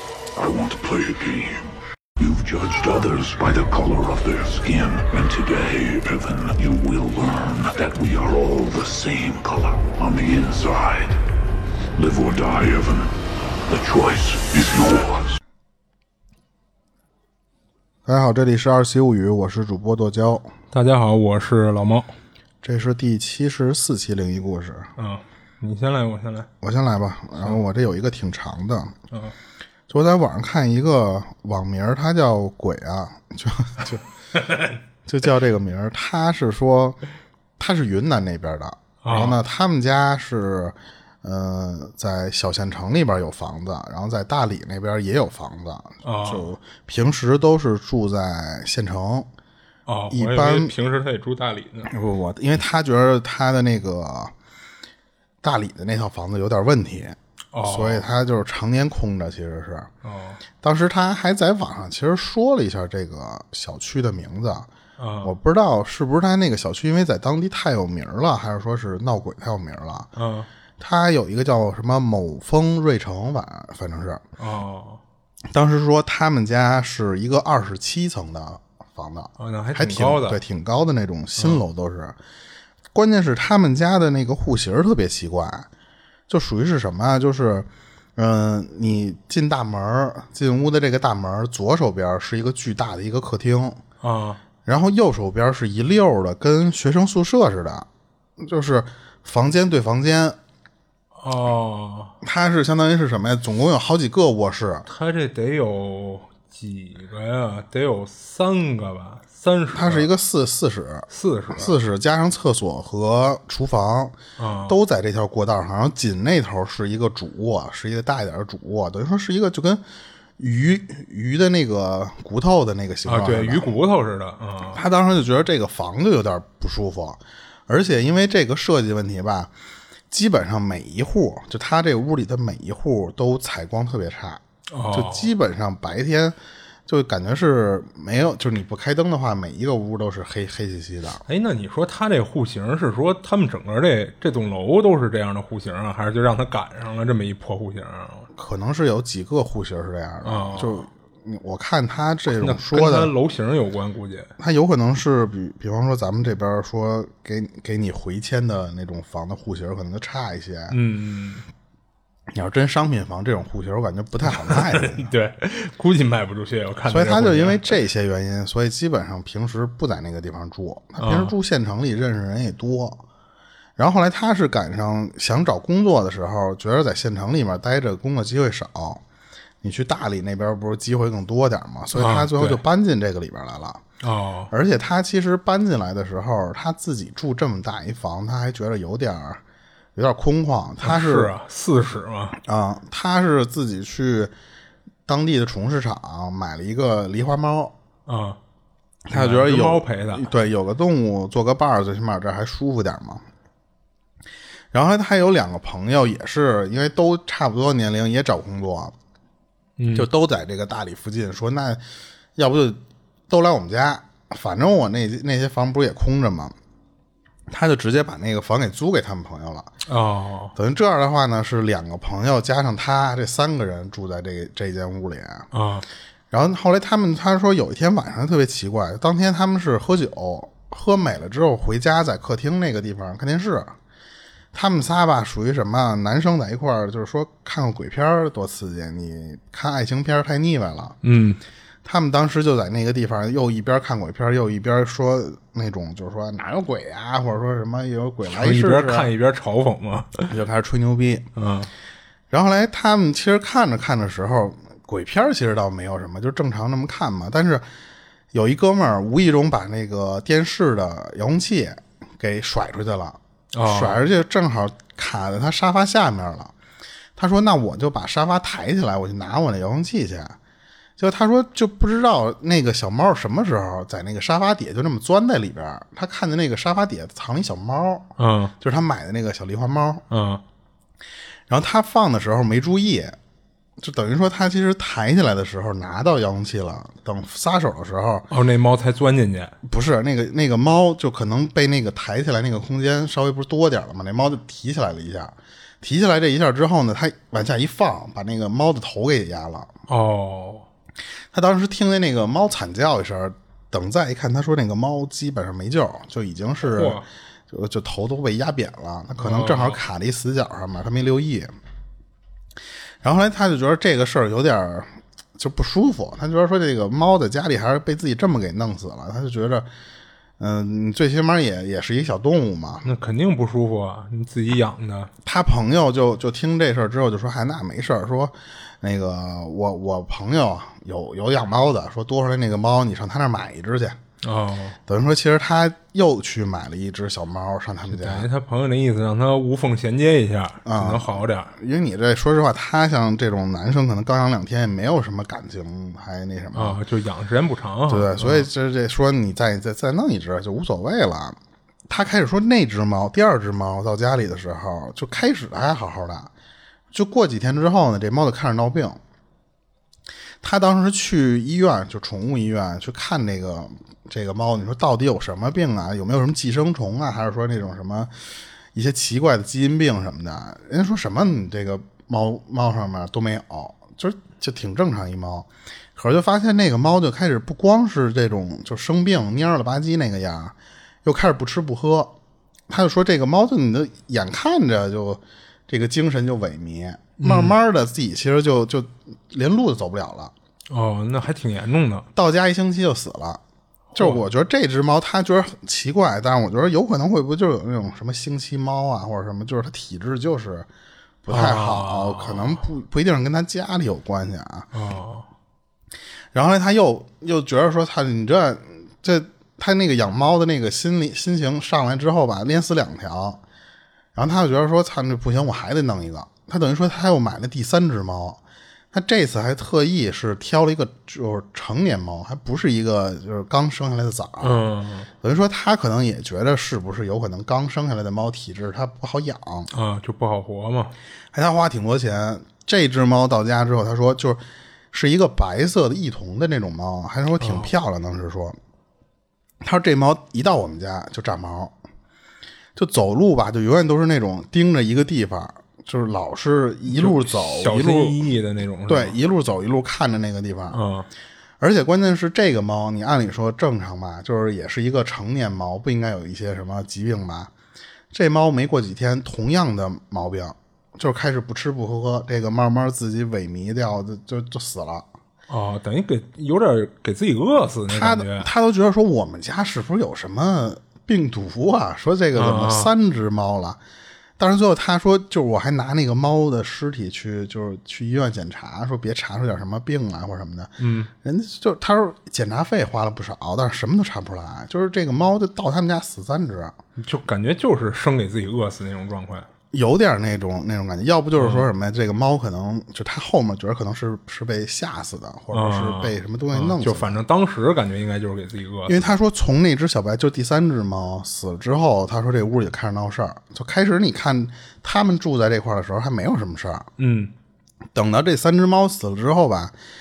won't play a game. You've judged others by the color of their skin, and today, Evan, you will learn that we are all the same color on the inside. Live or die, Evan. The choice is yours. 大家好，这里是二七物语，我是主播剁椒，大家好，我是老猫。这是第七十四期灵异故事，嗯，你先来，我先来。我先来吧。然后我这有一个挺长的，嗯，就我在网上看一个网名儿，他叫鬼啊， 就就就叫这个名儿。他是说他是云南那边的，然后呢，他们家是呃在小县城里边有房子，然后在大理那边也有房子，就平时都是住在县城。哦，一我以为般平时他也住大理呢。不不，因为他觉得他的那个大理的那套房子有点问题，所以他就是常年空着，其实是。哦，当时他还在网上其实说了一下这个小区的名字，嗯我不知道是不是他那个小区因为在当地太有名了，还是说是闹鬼太有名了。嗯，他有一个叫什么某峰瑞城晚，反正是哦，当时说他们家是一个二十七层的房子，哦那还还挺高的对，挺高的那种新楼都是。关键是他们家的那个户型儿特别奇怪，就属于是什么啊？就是，嗯、你进大门儿，进屋的这个大门儿，左手边是一个巨大的一个客厅，啊，然后右手边是一溜儿的，跟学生宿舍似的，就是房间对房间，哦，它是相当于是什么呀？总共有好几个卧室，他这得有几个呀？得有三个吧，三十。它是一个四四室，四十。四室加上厕所和厨房，啊都在这条过道上。然后紧那头是一个主卧，是一个大一点的主卧，等于说是一个就跟鱼鱼的那个骨头的那个形状啊，对，似的鱼骨头似的。嗯，他当时就觉得这个房子有点不舒服，而且因为这个设计问题吧，基本上每一户就他这屋里的每一户都采光特别差，哦就基本上白天就感觉是没有，就是你不开灯的话，每一个屋都是黑黑漆漆的。哎，那你说他这户型是说他们整个这这栋楼都是这样的户型啊，还是就让他赶上了这么一破户型啊？可能是有几个户型是这样的，哦就你我看他这那种跟说他的，楼型有关，估计。他有可能是比比方说咱们这边说给给你回迁的那种房的户型可能就差一些。嗯，你要真商品房这种户型，我感觉不太好卖 的对，估计卖不出去。我看，所以他就因为这些原因，所以基本上平时不在那个地方住。他嗯平时住县城里，认识人也多。然后后来他是赶上想找工作的时候，觉得在县城里面待着工作机会少，你去大理那边不是机会更多点嘛？所以他啊最后就对搬进这个里边来了。哦，而且他其实搬进来的时候，他自己住这么大一房，他还觉得有点儿有点儿空旷。他是啊，四室嘛，啊、他是自己去当地的宠物市场买了一个狸花猫，啊，他觉得两有只嗯猫陪的，对，有个动物做个伴儿，最起码这还舒服点嘛。然后他还有两个朋友，也是因为都差不多年龄，也找工作，嗯就都在这个大理附近。说那要不就都来我们家，反正我那那些房不是也空着吗？他就直接把那个房给租给他们朋友了。哦等于这样的话呢，是两个朋友加上他这三个人住在这这间屋里。啊然后后来他们他说有一天晚上特别奇怪，当天他们是喝酒，喝美了之后回家，在客厅那个地方看电视。他们仨吧属于什么？男生在一块儿就是说看个鬼片儿多刺激，你看爱情片儿太腻歪了。嗯他们当时就在那个地方，又一边看鬼片儿，又一边说那种就是说哪有鬼啊，或者说什么有鬼来就一试边试啊，看一边嘲讽嘛，就开始吹牛逼。嗯然后后来他们其实看着看的时候，鬼片儿其实倒没有什么，就正常那么看嘛。但是有一哥们儿无意中把那个电视的遥控器给甩出去了，哦甩出去正好卡在他沙发下面了。他说：“那我就把沙发抬起来，我去拿我那遥控器去。”结果他说就不知道那个小猫什么时候在那个沙发底下就那么钻在里边儿，他看见那个沙发底下藏了一小猫，嗯就是他买的那个小狸花猫。嗯然后他放的时候没注意，就等于说他其实抬起来的时候拿到遥控器了，等撒手的时候，哦，那猫才钻进去，不是那个那个猫就可能被那个抬起来那个空间稍微不是多点儿了嘛，那猫就提起来了一下，提起来这一下之后呢，他往下一放，把那个猫的头给压了。哦，他当时听见那个猫惨叫一声，等再一看，他说那个猫基本上没救，就已经是嚯就就头都被压扁了，他可能正好卡在一死角上面，他没留意。然后后来他就觉得这个事儿有点儿就不舒服，他觉得说这个猫在家里还是被自己这么给弄死了，他就觉着，嗯、你最起码也也是一小动物嘛，那肯定不舒服啊！你自己养的，他朋友就就听这事儿之后就说：“嗨，那没事儿，说那个我我朋友有有养猫的，说多出来那个猫，你上他那儿买一只去。哦，”等于说，其实他又去买了一只小猫上他们家，感觉他朋友那意思让他无缝衔接一下，可啊能好点儿。因为你这说实话，他像这种男生可能刚养两天，也没有什么感情，还那什么，啊、就养时间不长啊，对不对？所以这这说你再再再弄一只就无所谓了。他开始说那只猫，第二只猫到家里的时候，就开始还好好的，就过几天之后呢，这猫就开始闹病。他当时去医院，就宠物医院去看那个这个猫，你说到底有什么病啊？有没有什么寄生虫啊？还是说那种什么一些奇怪的基因病什么的？人家说什么你这个猫猫上面都没有，就是就挺正常一猫。可是就发现那个猫就开始不光是这种就生病蔫了吧唧那个样儿，又开始不吃不喝。他就说这个猫就你的眼看着就这个精神就萎靡，慢慢的自己其实就就连路都走不了了。哦，那还挺严重的。到家一星期就死了。就是我觉得这只猫，它觉得很奇怪，但是我觉得有可能会不会就是有那种什么星期猫啊，或者什么，就是它体质就是不太好，可能不不一定跟它家里有关系啊。哦，然后呢，他又又觉得说他你这这他那个养猫的那个心理心情上来之后吧，连死两条，然后他就觉得说操，这不行，我还得弄一个。他等于说他又买了第三只猫，他这次还特意是挑了一个就是成年猫，还不是一个就是刚生下来的崽儿。嗯等于说他可能也觉得是不是有可能刚生下来的猫体质它不好养，啊，就不好活嘛。还他花挺多钱。这只猫到家之后，他说就是是一个白色的异瞳的那种猫，还说挺漂亮，当时说。他说这猫一到我们家就炸毛，就走路吧，就永远都是那种盯着一个地方，就是老是一路走小一心翼路翼的那种。是吧对，一路走一路看着那个地方。嗯，而且关键是这个猫，你按理说正常吧，就是也是一个成年猫，不应该有一些什么疾病吧？这猫没过几天，同样的毛病，就是开始不吃不喝，这个慢慢自己萎靡掉，就就就死了。哦，等于给有点给自己饿死那他感觉。他都觉得说我们家是不是有什么病毒啊？说这个怎么三只猫了？但是最后他说，就是我还拿那个猫的尸体去，就是去医院检查，说别查出点什么病来或什么的。嗯，人家就他说检查费花了不少，但是什么都查不出来，就是这个猫就到他们家死三只，就感觉就是生给自己饿死那种状况。有点那种那种感觉。要不就是说什么嗯呀？这个猫可能就它后面觉得可能是是被吓死的，或者是嗯被什么东西弄死的。就反正当时感觉应该就是给自己饿因死。为他说从那只小白，就第三只猫死了之后，他说这屋里就开始闹事儿。就开始你看他们住在这块儿的时候还没有什么事儿，嗯，等到这三只猫死了之后吧，